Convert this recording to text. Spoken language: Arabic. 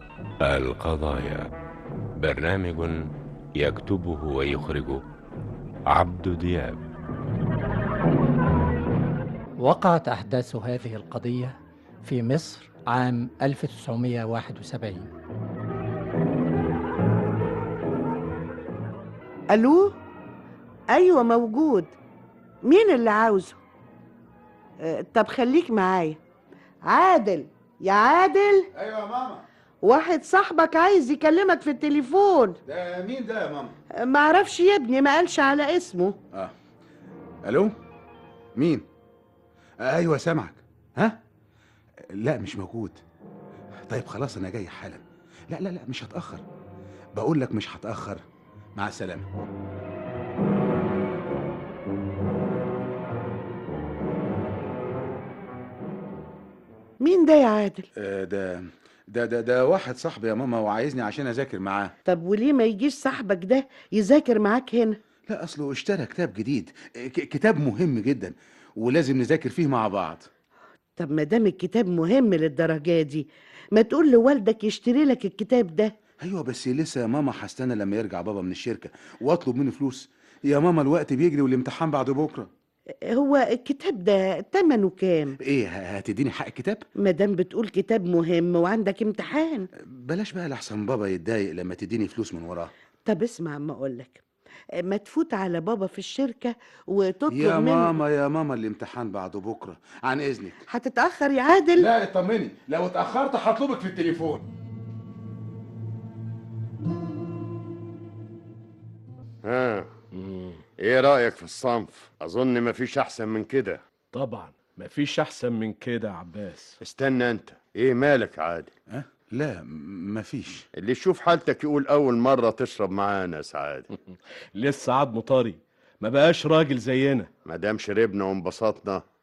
القضايا برنامج يكتبه ويخرجه عبد دياب وقعت أحداث هذه القضية في مصر عام 1971 الو ايوه موجود مين اللي عاوزه آه، طب خليك معايا عادل يا عادل ايوه يا ماما واحد صاحبك عايز يكلمك في التليفون ده مين ده يا ماما آه، معرفش يا ابني ما قالش على اسمه اه الو مين آه ايوه سامعك ها لا مش موجود طيب خلاص انا جاي حالا لا لا لا مش هتاخر بقول لك مش هتاخر مع السلامه مين ده يا عادل آه ده ده ده ده واحد صاحبي يا ماما وعايزني عشان اذاكر معاه طب وليه ما يجيش صاحبك ده يذاكر معاك هنا لا اصله اشترى كتاب جديد آه، ك- كتاب مهم جدا ولازم نذاكر فيه مع بعض طب ما دام الكتاب مهم للدرجه دي ما تقول لوالدك يشتري لك الكتاب ده ايوه بس لسه يا ماما هستنى لما يرجع بابا من الشركه واطلب منه فلوس يا ماما الوقت بيجري والامتحان بعد بكره أه، هو الكتاب ده تمنه كام ايه ه- هتديني حق الكتاب ما دام بتقول كتاب مهم وعندك امتحان بلاش بقى لحسن بابا يتضايق لما تديني فلوس من وراه طب اسمع ما اقولك ما تفوت على بابا في الشركه وتطلب يا منه ماما يا ماما الامتحان بعد بكره عن اذنك هتتاخر يا عادل لا اطمني لو اتاخرت هطلبك في التليفون ها ايه رأيك في الصنف اظن مفيش احسن من كده طبعا مفيش احسن من كده يا عباس استنى انت ايه مالك عادي أه؟ لا م- مفيش اللي يشوف حالتك يقول اول مرة تشرب معانا يا سعادة لسه عضمه طري ما بقاش راجل زينا ما دام شربنا وانبسطنا